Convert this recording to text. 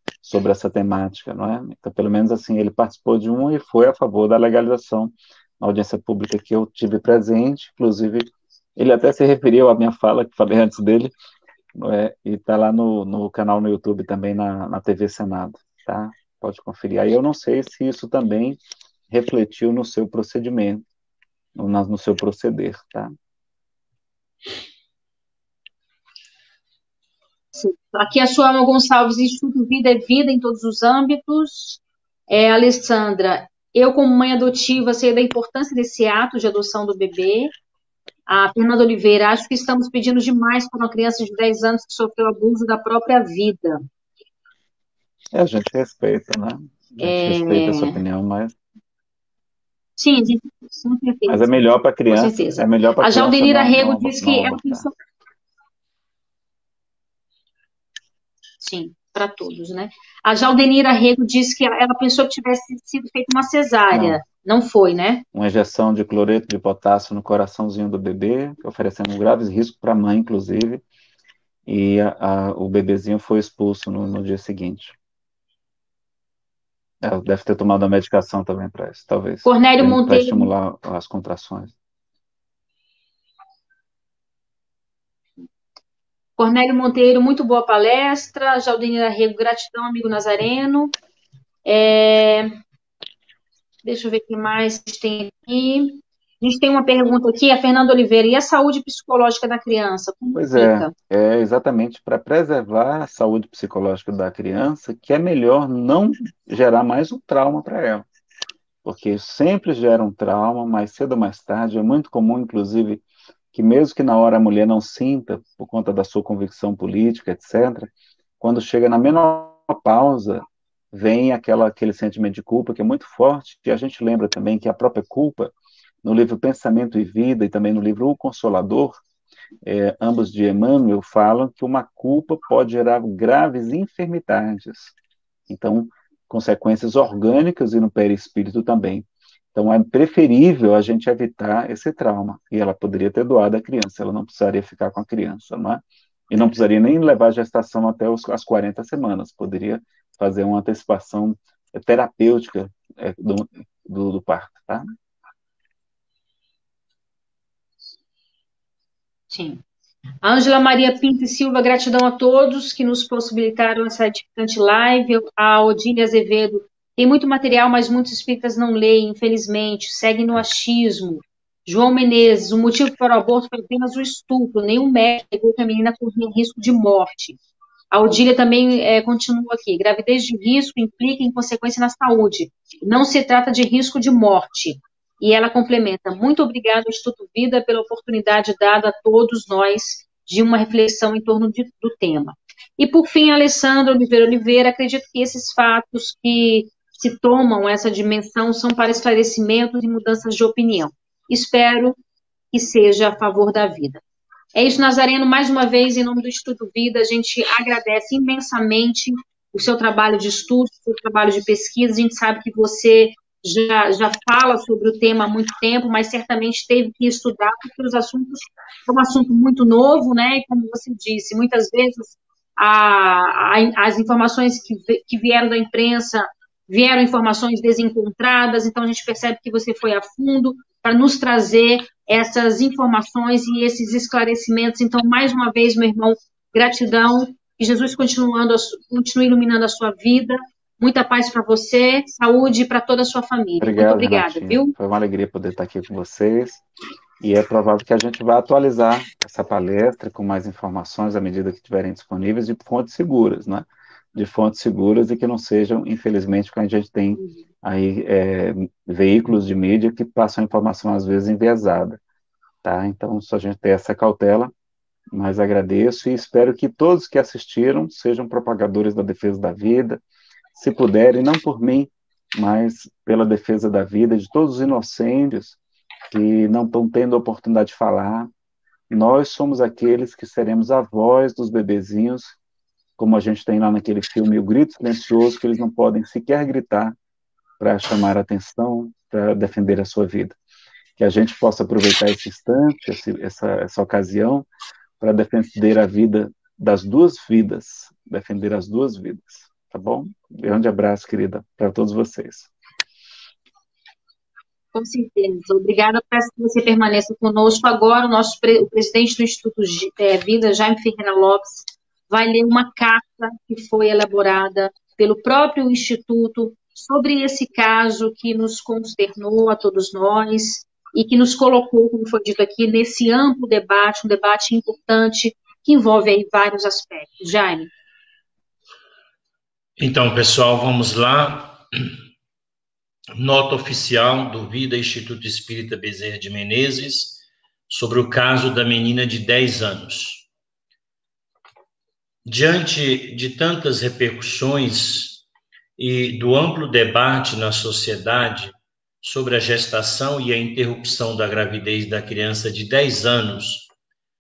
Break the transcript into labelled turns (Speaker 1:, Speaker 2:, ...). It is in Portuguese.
Speaker 1: sobre essa temática, não é? Então, pelo menos assim, ele participou de um e foi a favor da legalização na audiência pública que eu tive presente, inclusive, ele até se referiu à minha fala, que falei antes dele, é? e está lá no, no canal no YouTube também, na, na TV Senado, tá? Pode conferir. Aí eu não sei se isso também refletiu no seu procedimento, no, no seu proceder, tá?
Speaker 2: Aqui a sua Alma Gonçalves, Instituto Vida é Vida em todos os âmbitos. É, Alessandra, eu como mãe adotiva sei da importância desse ato de adoção do bebê. A Fernanda Oliveira, acho que estamos pedindo demais para uma criança de 10 anos que sofreu abuso da própria vida.
Speaker 1: É, a gente respeita, né? A gente é... respeita essa opinião, mas
Speaker 2: Sim, a gente, com certeza.
Speaker 1: Mas é melhor para criança. Com certeza. É melhor para
Speaker 2: A Jaldenira Rego diz que é Sim, para todos, né? A Jaldenira Rego disse que ela pensou que tivesse sido feita uma cesárea. Não. Não foi, né?
Speaker 1: Uma injeção de cloreto de potássio no coraçãozinho do bebê, oferecendo graves riscos para a mãe, inclusive. E a, a, o bebezinho foi expulso no, no dia seguinte. Ela deve ter tomado a medicação também para isso, talvez.
Speaker 2: Cornélio Monteiro. Para
Speaker 1: estimular as contrações.
Speaker 2: Cornélio Monteiro, muito boa palestra. Jaldinira Rego, gratidão, amigo Nazareno. É... Deixa eu ver o que mais tem aqui. A gente tem uma pergunta aqui, a Fernanda Oliveira, e a saúde psicológica da criança?
Speaker 1: Como pois é, fica? é, é exatamente para preservar a saúde psicológica da criança que é melhor não gerar mais um trauma para ela. Porque sempre gera um trauma, mais cedo ou mais tarde. É muito comum, inclusive, que mesmo que na hora a mulher não sinta, por conta da sua convicção política, etc., quando chega na menor pausa, vem aquela, aquele sentimento de culpa que é muito forte, e a gente lembra também que a própria culpa no livro Pensamento e Vida e também no livro O Consolador, é, ambos de Emmanuel, falam que uma culpa pode gerar graves enfermidades. Então, consequências orgânicas e no perispírito também. Então, é preferível a gente evitar esse trauma. E ela poderia ter doado a criança, ela não precisaria ficar com a criança, não é? E não precisaria nem levar a gestação até os, as 40 semanas, poderia fazer uma antecipação terapêutica é, do, do, do parto, tá?
Speaker 2: Sim. Ângela Maria Pinto e Silva, gratidão a todos que nos possibilitaram essa edificante live. A Odília Azevedo, tem muito material, mas muitos espíritas não leem, infelizmente, seguem no achismo. João Menezes, o motivo para o aborto foi apenas o estupro, nenhum médico negou que a menina corria risco de morte. A Odília também é, continua aqui. Gravidez de risco implica em consequência na saúde. Não se trata de risco de morte. E ela complementa: Muito obrigado, Instituto Vida, pela oportunidade dada a todos nós de uma reflexão em torno de, do tema. E, por fim, Alessandra Oliveira Oliveira, acredito que esses fatos que se tomam essa dimensão são para esclarecimentos e mudanças de opinião. Espero que seja a favor da vida. É isso, Nazareno. Mais uma vez, em nome do Instituto Vida, a gente agradece imensamente o seu trabalho de estudo, o seu trabalho de pesquisa. A gente sabe que você já, já fala sobre o tema há muito tempo, mas certamente teve que estudar, porque os assuntos é um assunto muito novo, né? E como você disse, muitas vezes a, a, as informações que, que vieram da imprensa vieram informações desencontradas, então a gente percebe que você foi a fundo para nos trazer essas informações e esses esclarecimentos. Então, mais uma vez, meu irmão, gratidão, que Jesus continuando, continue iluminando a sua vida, Muita paz para você, saúde para toda a sua família. Obrigado, Muito obrigada, viu?
Speaker 1: Foi uma alegria poder estar aqui com vocês. E é provável que a gente vá atualizar essa palestra com mais informações à medida que estiverem disponíveis de fontes seguras, né? De fontes seguras e que não sejam, infelizmente, quando a gente tem aí é, veículos de mídia que passam informação às vezes enviesada, tá? Então, só a gente ter essa cautela, mas agradeço e espero que todos que assistiram sejam propagadores da defesa da vida, se puderem, não por mim, mas pela defesa da vida de todos os inocentes que não estão tendo a oportunidade de falar. Nós somos aqueles que seremos a voz dos bebezinhos, como a gente tem lá naquele filme O Grito Silencioso, que eles não podem sequer gritar para chamar a atenção, para defender a sua vida. Que a gente possa aproveitar esse instante, essa, essa ocasião, para defender a vida das duas vidas, defender as duas vidas. Tá bom? Grande abraço, querida, para todos vocês.
Speaker 2: Com certeza. Obrigada. Peço que você permaneça conosco. Agora, o nosso o presidente do Instituto é, Vida, Jaime Ferreira Lopes, vai ler uma carta que foi elaborada pelo próprio Instituto sobre esse caso que nos consternou a todos nós e que nos colocou, como foi dito aqui, nesse amplo debate, um debate importante que envolve aí vários aspectos. Jaime.
Speaker 3: Então, pessoal, vamos lá. Nota oficial do Vida Instituto Espírita Bezerra de Menezes sobre o caso da menina de 10 anos. Diante de tantas repercussões e do amplo debate na sociedade sobre a gestação e a interrupção da gravidez da criança de 10 anos,